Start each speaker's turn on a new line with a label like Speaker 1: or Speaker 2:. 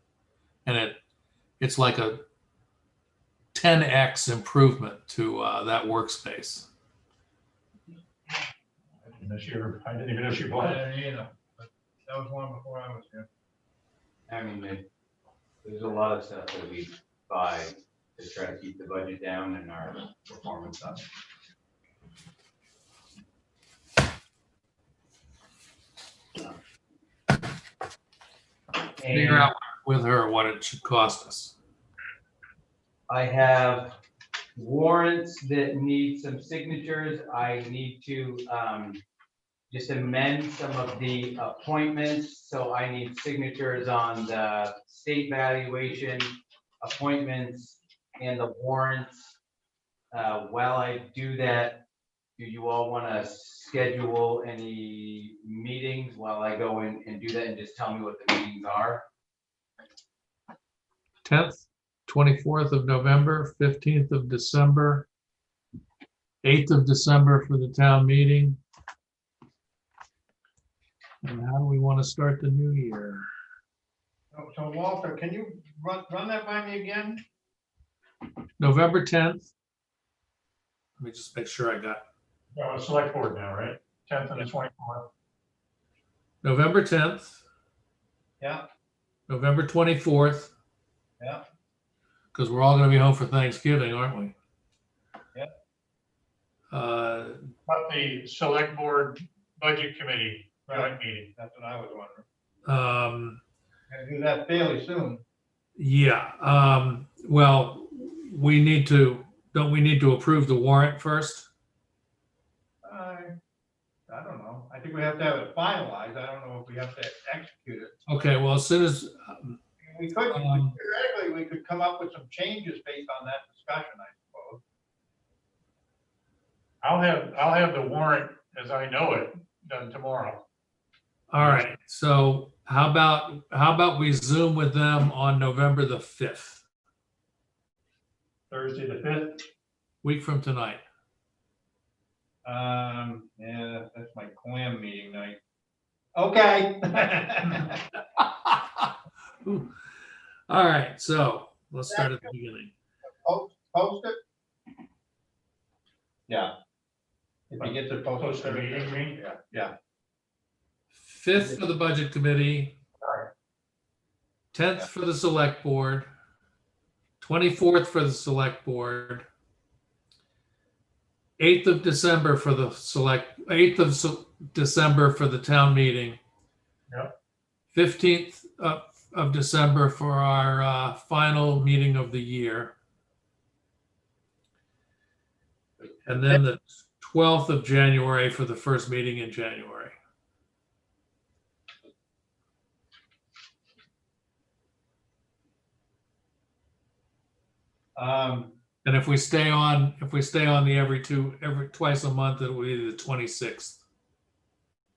Speaker 1: And it, it's like a 10x improvement to uh, that workspace.
Speaker 2: I didn't know she, ever- I didn't even know she
Speaker 3: I
Speaker 2: bought it.
Speaker 3: didn't either, but that was long before I was here.
Speaker 4: I mean, it- there's a lot of stuff that we buy to try to keep the budget down and our performance up.
Speaker 1: Figure
Speaker 4: And
Speaker 1: out with her what it should cost us.
Speaker 4: I have warrants that need some signatures. I need to, um, just amend some of the appointments, so I need signatures on the state valuation, appointments, and the warrants. Uh, While I do that, do you all want to schedule any meetings while I go in and do that and just tell me what the meetings are?
Speaker 1: 10th, 24th of November, 15th of December, 8th of December for the town meeting. And how do we want to start the new year?
Speaker 3: So- So Walter, can you run, run that by me again?
Speaker 1: November 10th. Let me just make sure I got
Speaker 2: No, it's select board now, right? Tenth and the twenty-fourth.
Speaker 1: November 10th,
Speaker 3: Yeah,
Speaker 1: November 24th,
Speaker 3: yeah,
Speaker 1: because we're all going to be home for Thanksgiving, aren't we?
Speaker 3: Yeah.
Speaker 1: Uh,
Speaker 2: But the select board budget committee,
Speaker 3: Right.
Speaker 2: joint meeting.
Speaker 3: that's what I was wondering.
Speaker 1: um,
Speaker 3: Gonna do that fairly soon.
Speaker 1: Yeah, um, well, we need to, don't we need to approve the warrant first?
Speaker 3: I, Uh, I don't know. I think we have to have it finalized. I don't know if we have to execute it.
Speaker 1: Okay, well, as soon as, um,
Speaker 3: We could,
Speaker 1: Um,
Speaker 3: theoretically, we could come up with some changes based on that discussion, I suppose.
Speaker 2: I'll have, I'll have the warrant as I know it done tomorrow.
Speaker 1: all right, so how about, how about we Zoom with them on November the fifth,
Speaker 2: Thursday the fifth,
Speaker 1: week from tonight?
Speaker 3: Um, yeah, that's my clam meeting night. Okay.
Speaker 1: Ooh. All right, so let's start at the beginning.
Speaker 3: Post it? Yeah. If you get to
Speaker 2: post
Speaker 3: post
Speaker 2: the meeting,
Speaker 3: it.
Speaker 2: you mean?
Speaker 3: Yeah, yeah.
Speaker 1: Fifth for the budget committee. Tenth for the select board. Twenty-fourth for the select board. Eighth of December for the select, eighth of Se- December for the town meeting.
Speaker 2: Yep.
Speaker 1: Fifteenth of, of December for our, uh, final meeting of the year. And then the twelfth of January for the first meeting in January.
Speaker 3: Um,
Speaker 1: And if we stay on, if we stay on the every two, every, twice a month, it'll be the twenty-sixth.